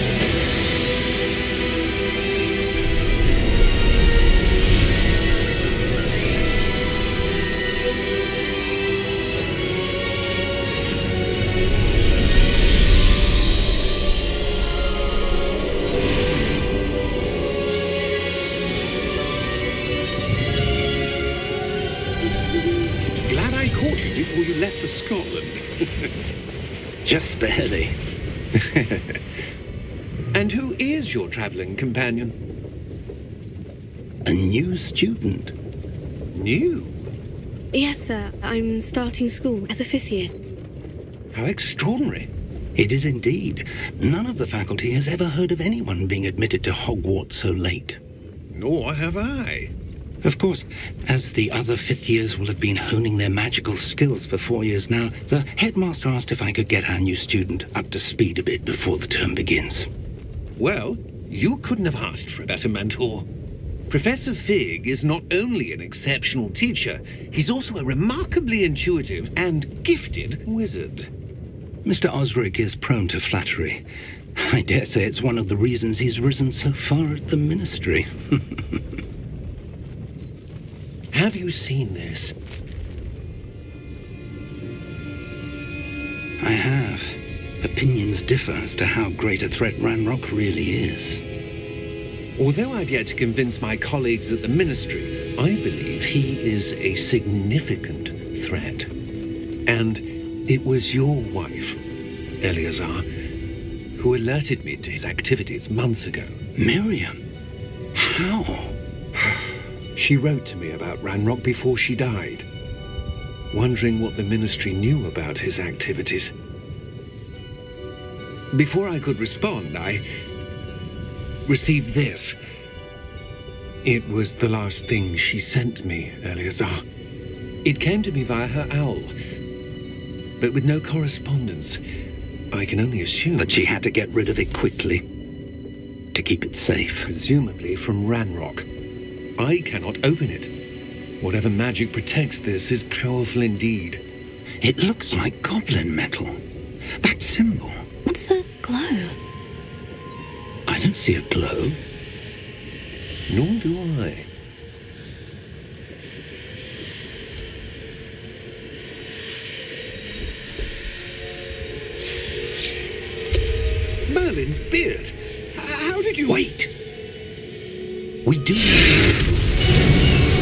And who is your traveling companion? A new student. New? Yes, sir. I'm starting school as a fifth year. How extraordinary. It is indeed. None of the faculty has ever heard of anyone being admitted to Hogwarts so late. Nor have I. Of course, as the other fifth years will have been honing their magical skills for four years now, the headmaster asked if I could get our new student up to speed a bit before the term begins. Well, you couldn't have asked for a better mentor. Professor Fig is not only an exceptional teacher, he's also a remarkably intuitive and gifted wizard. Mr. Osric is prone to flattery. I dare say it's one of the reasons he's risen so far at the ministry. Have you seen this? I have. Opinions differ as to how great a threat Ranrok really is. Although I've yet to convince my colleagues at the Ministry, I believe he is a significant threat. And it was your wife, Eleazar, who alerted me to his activities months ago. Miriam? How? She wrote to me about Ranrok before she died, wondering what the Ministry knew about his activities. Before I could respond, I received this. It was the last thing she sent me, Eleazar. It came to me via her owl, but with no correspondence. I can only assume That she had to get rid of it quickly. To keep it safe. presumably from Ranrok. I cannot open it. Whatever magic protects this is powerful indeed. It looks like goblin metal. That symbol. What's that glow? I don't see a glow. Nor do I. Merlin's beard. How did you Wait! We do